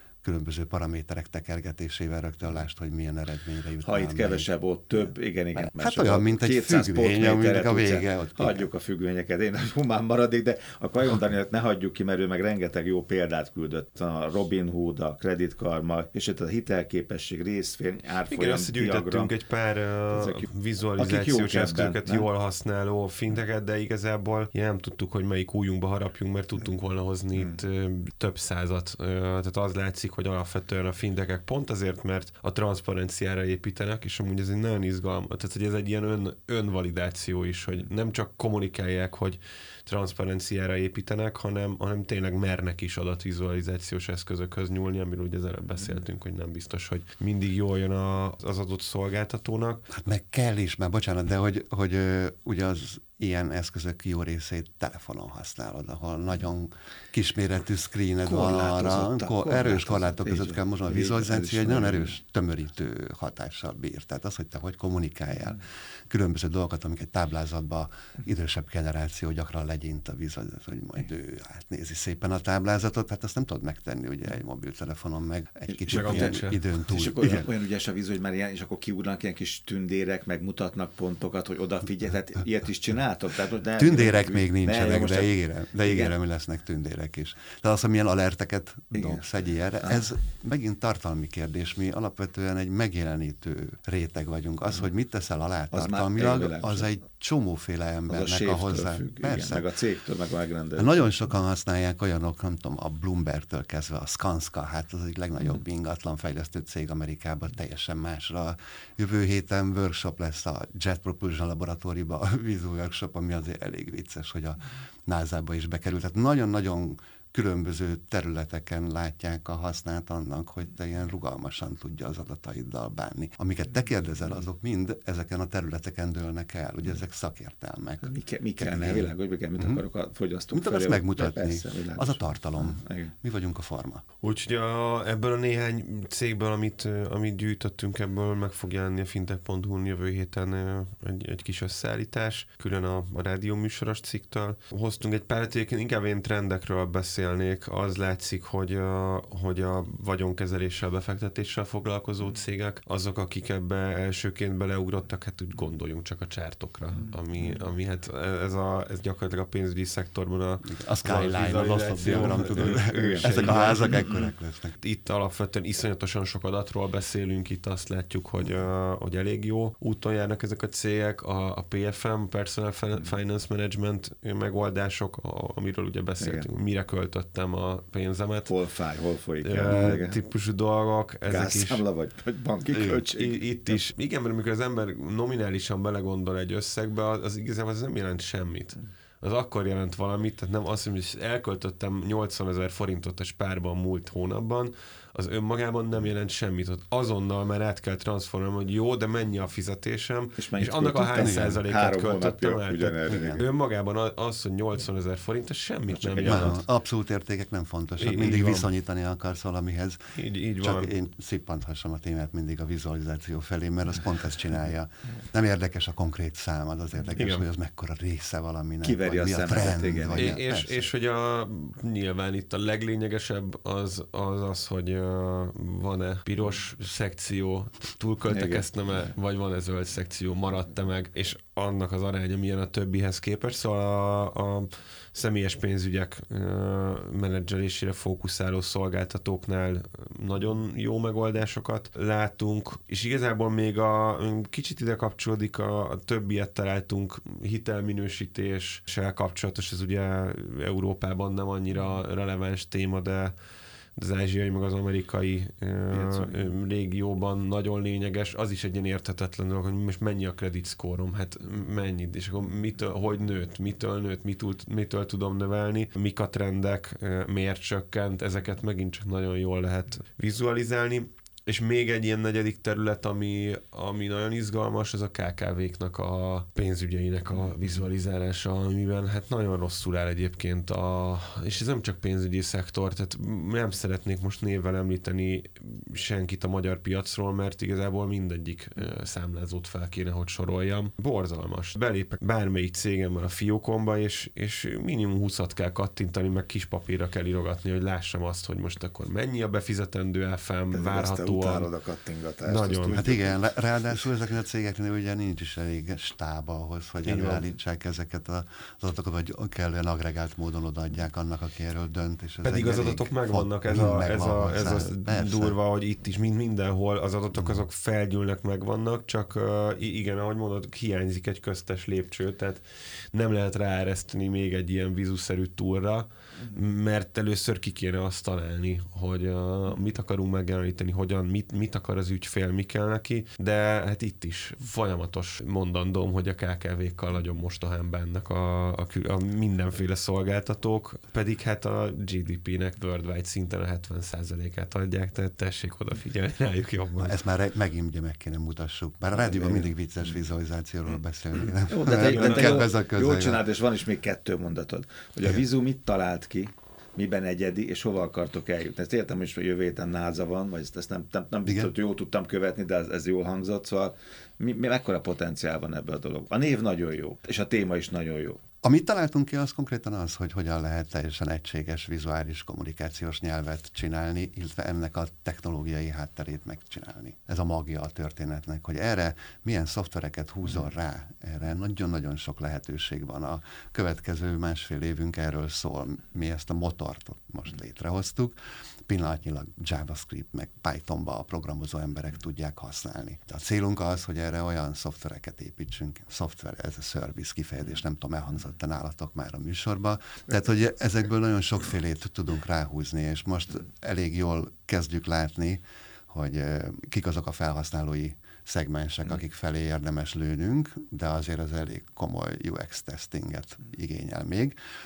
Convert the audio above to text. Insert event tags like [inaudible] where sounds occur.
különböző paraméterek tekergetésével rögtön lást, hogy milyen eredményre jut. Ha itt kevesebb, ott több, igen, igen. Hát olyan, mint egy függvény, aminek a vége. Ott hagyjuk a függvényeket, én humán maradik, de a Kajon Danielt ne hagyjuk ki, mert ő meg rengeteg jó példát küldött. A Robin Hood, a Credit Karma, és itt a hitelképesség, részvény, árfolyam, Igen, azt gyűjtöttünk egy pár uh, vizualizációs eszközöket jól használó finteket, de igazából nem tudtuk, hogy melyik újunkba harapjunk, mert tudtunk volna hozni hmm. itt több százat. Tehát az látszik, hogy alapvetően a findekek pont azért, mert a transzparenciára építenek, és amúgy ez egy nagyon izgalmas, tehát hogy ez egy ilyen ön, önvalidáció is, hogy nem csak kommunikálják, hogy transzparenciára építenek, hanem, hanem tényleg mernek is adatvizualizációs eszközökhöz nyúlni, amiről ugye az előbb beszéltünk, hogy nem biztos, hogy mindig jól jön az adott szolgáltatónak. Hát meg kell is, már bocsánat, de hogy, hogy ugye az ilyen eszközök jó részét telefonon használod, ahol nagyon kisméretű screened van arra, kor, erős korlátok között kell most a vizualizáció egy nagyon erős tömörítő hatással bír. Tehát az, hogy te hogy kommunikáljál különböző dolgokat, amik egy táblázatban idősebb generáció gyakran legyint a vizualizáció, hogy majd ő átnézi szépen a táblázatot, hát azt nem tudod megtenni ugye egy mobiltelefonon meg egy kicsit ilyen időn túl. És akkor Igen. olyan ügyes a vizu, hogy már ilyen, és akkor kiúrnak ilyen kis tündérek, meg mutatnak pontokat, hogy odafigyelj, tehát ilyet is csinál látom. Tehát, de, tündérek még nincsenek, ne, de, ígérem, de ígérem, hogy lesznek tündérek is. De az, hogy milyen alerteket dobsz egy ilyenre, ez megint tartalmi kérdés. Mi alapvetően egy megjelenítő réteg vagyunk. Az, hogy mit teszel alá tartalmilag, az egy csomóféle embernek a, a hozzá. Függ, Persze. Igen, meg a cégtől, meg a megrendelő. Nagyon sokan használják olyanok, nem tudom, a Bloomberg-től kezdve a Skanska, hát az egy legnagyobb hmm. ingatlan fejlesztő cég Amerikában, teljesen másra. Jövő héten workshop lesz a Jet Propulsion Laboratóriumban, [laughs] a workshop, ami azért elég vicces, hogy a NASA-ba is bekerült. Tehát nagyon-nagyon különböző területeken látják a hasznát annak, hogy te ilyen rugalmasan tudja az adataiddal bánni. Amiket te kérdezel, azok mind ezeken a területeken dőlnek el, ugye ezek szakértelmek. Mi, ke, mi kellene, világos, hogy mit mhm. akarok a fogyasztók Mit akarsz megmutatni? Persze, az a tartalom. Ah, mi vagyunk a forma. Úgyhogy a, ebből a néhány cégből, amit, amit gyűjtöttünk, ebből meg fog jelenni a fintech.hu jövő héten egy, egy kis összeállítás, külön a, a rádió műsoros cikktől. Hoztunk egy pár inkább én trendekről beszél beszélnék, az látszik, hogy a, hogy a vagyonkezeléssel, befektetéssel foglalkozó cégek, azok, akik ebbe elsőként beleugrottak, hát úgy gondoljunk csak a csártokra, ami, ami hát ez, a, ez gyakorlatilag a pénzügyi szektorban a... A skyline, az oszlop diagram, tudod. Ezek a házak ekkorek lesznek. Itt alapvetően iszonyatosan sok adatról beszélünk, itt azt látjuk, hogy, hogy elég jó úton járnak ezek a cégek, a, a PFM, Personal Finance Management megoldások, amiről ugye beszéltünk, Igen. mire költ költöttem a pénzemet. Hol fáj, hol folyik el. típusú dolgok. Ezek Gázszámla is, vagy, vagy banki költség. Itt is. Igen, mert amikor az ember nominálisan belegondol egy összegbe, az, az igazából az nem jelent semmit az akkor jelent valamit, tehát nem azt hogy elköltöttem 80 ezer forintot a spárban múlt hónapban, az önmagában nem jelent semmit. Ott azonnal már át kell transformálnom, hogy jó, de mennyi a fizetésem, és, és annak a hány százalékát költöttem el. Önmagában az, hogy 80 ezer forint, ez semmit nem jelent. Abszolút értékek nem fontosak. Így, mindig így viszonyítani akarsz valamihez. Így, így Csak van. én szippanthassam a témát mindig a vizualizáció felé, mert az pont ezt csinálja. Nem érdekes a konkrét szám, az, az érdekes, igen. hogy az mekkora része valaminek. Kiveri a, a trend, igen. Vagy és, és, hogy a, nyilván itt a leglényegesebb az az, az hogy van-e piros szekció, túlköltekeztem-e, vagy van-e zöld szekció, maradt-e meg, és annak az aránya milyen a többihez képest. Szóval a, a személyes pénzügyek menedzselésére fókuszáló szolgáltatóknál nagyon jó megoldásokat látunk, és igazából még a kicsit ide kapcsolódik, a, a többiet találtunk hitelminősítéssel kapcsolatos, ez ugye Európában nem annyira releváns téma, de az ázsiai, meg az amerikai uh, régióban nagyon lényeges, az is egy ilyen érthetetlen dolog, hogy most mennyi a credit score hát mennyit, és akkor mitől, hogy nőtt, mitől nőtt, mitől, mitől tudom növelni, mik a trendek, miért csökkent, ezeket megint csak nagyon jól lehet vizualizálni. És még egy ilyen negyedik terület, ami, ami nagyon izgalmas, az a KKV-knak a pénzügyeinek a vizualizálása, amiben hát nagyon rosszul áll egyébként a, és ez nem csak pénzügyi szektor, tehát nem szeretnék most névvel említeni senkit a magyar piacról, mert igazából mindegyik számlázót fel kéne, hogy soroljam. Borzalmas. Belépek bármelyik cégemmel a fiókomba, és, és minimum 20 kell kattintani, meg kis papírra kell irogatni, hogy lássam azt, hogy most akkor mennyi a befizetendő elfem, várható utálod a kattingatást. Nagyon. Hát igen, ráadásul ezeknél a cégeknél ugye nincs is elég stáb ahhoz, hogy előállítsák ezeket az adatokat, vagy kellően agregált módon odaadják annak, aki erről dönt. És Pedig az adatok megvannak, ez a, ez a, ez a durva, hogy itt is, mint mindenhol, az adatok azok felgyűlnek, megvannak, csak uh, igen, ahogy mondod, hiányzik egy köztes lépcső, tehát nem lehet ráereszteni még egy ilyen vízuszerű túlra, mert először ki kéne azt találni, hogy uh, mit akarunk megjeleníteni, hogyan, mit, mit akar az ügyfél, mi kell neki, de hát itt is folyamatos mondandóm, hogy a KKV-kkal nagyon mostohán bánnak a, a, a mindenféle szolgáltatók, pedig hát a GDP-nek worldwide szinten a 70%-át adják, tehát tessék odafigyelni rájuk jobban. Ezt már megint ugye meg kéne mutassuk. Bár a rádióban mindig vicces vizualizációról beszélni. Jó, de te, de te jól, jól csináld, és van is még kettő mondatod. Hogy a Vizu mit talált ki, miben egyedi, és hova akartok eljutni. Ezt értem is, hogy jövő héten náza van, vagy ezt, ezt nem, nem, nem biztos, hogy jól tudtam követni, de ez, ez jól hangzott, szóval mi, mi, mekkora potenciál van ebbe a dolog. A név nagyon jó, és a téma is nagyon jó. Amit találtunk ki, az konkrétan az, hogy hogyan lehet teljesen egységes vizuális kommunikációs nyelvet csinálni, illetve ennek a technológiai hátterét megcsinálni. Ez a magia a történetnek, hogy erre milyen szoftvereket húzol rá, erre nagyon-nagyon sok lehetőség van. A következő másfél évünk erről szól. Mi ezt a motort most létrehoztuk, pillanatnyilag JavaScript meg Pythonba a programozó emberek tudják használni. De a célunk az, hogy erre olyan szoftvereket építsünk, szoftver ez a service kifejezés, nem tudom, elhangzott a nálatok már a műsorba. Tehát, hogy ezekből nagyon sokfélét tudunk ráhúzni, és most elég jól kezdjük látni, hogy eh, kik azok a felhasználói szegmensek, akik felé érdemes lőnünk, de azért az elég komoly UX testinget igényel még,